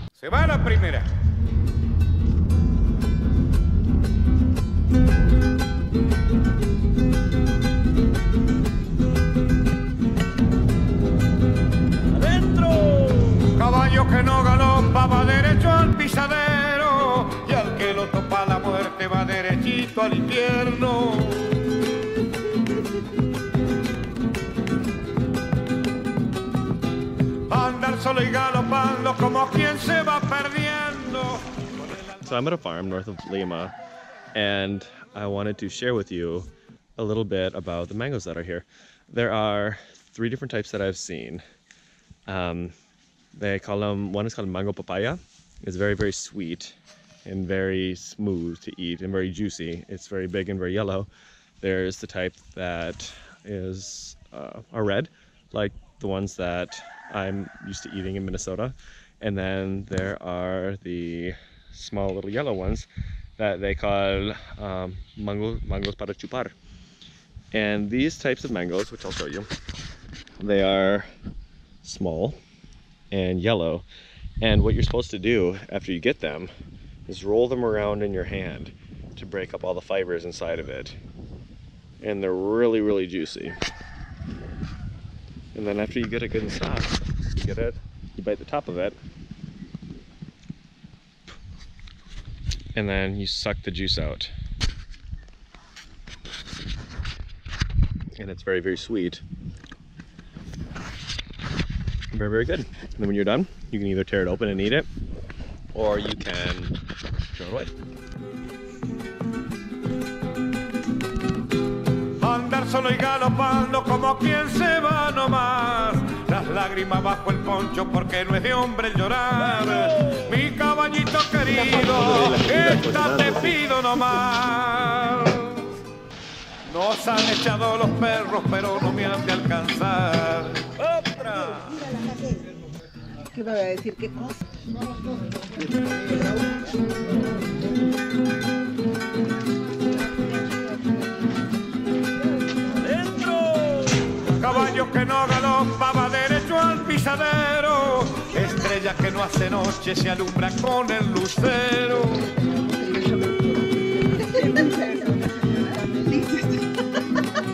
Se va la primera. ¡Adentro! Caballo que no derecho al pisadero al. Andar solo y galopando como quien se va perdiendo. So I'm at a farm north of Lima, and I wanted to share with you a little bit about the mangoes that are here. There are three different types that I've seen. Um, they call them, one is called mango papaya. It's very, very sweet and very smooth to eat and very juicy. It's very big and very yellow. There's the type that is uh, are red, like the ones that I'm used to eating in Minnesota. And then there are the small little yellow ones that they call um, mango, mangos para chupar. And these types of mangoes, which I'll show you, they are small and yellow. And what you're supposed to do after you get them is roll them around in your hand to break up all the fibers inside of it. And they're really, really juicy. And then after you get it good and soft, you get it, you bite the top of it, and then you suck the juice out. And it's very, very sweet. Very, very good. And then when you're done, you can either tear it open and eat it, or you can throw it away. Andar solo y galopando como quien se va nomás. Las lágrimas bajo el poncho porque no es de hombre llorar. Mi caballito querido, esta te pido nomás. Nos han echado los perros, pero no me han de alcanzar. ¿Qué me voy a decir? ¿Qué cosa? ¡Adentro! Caballo que no galopa va derecho al pisadero. Estrella que no hace noche se alumbra con el lucero.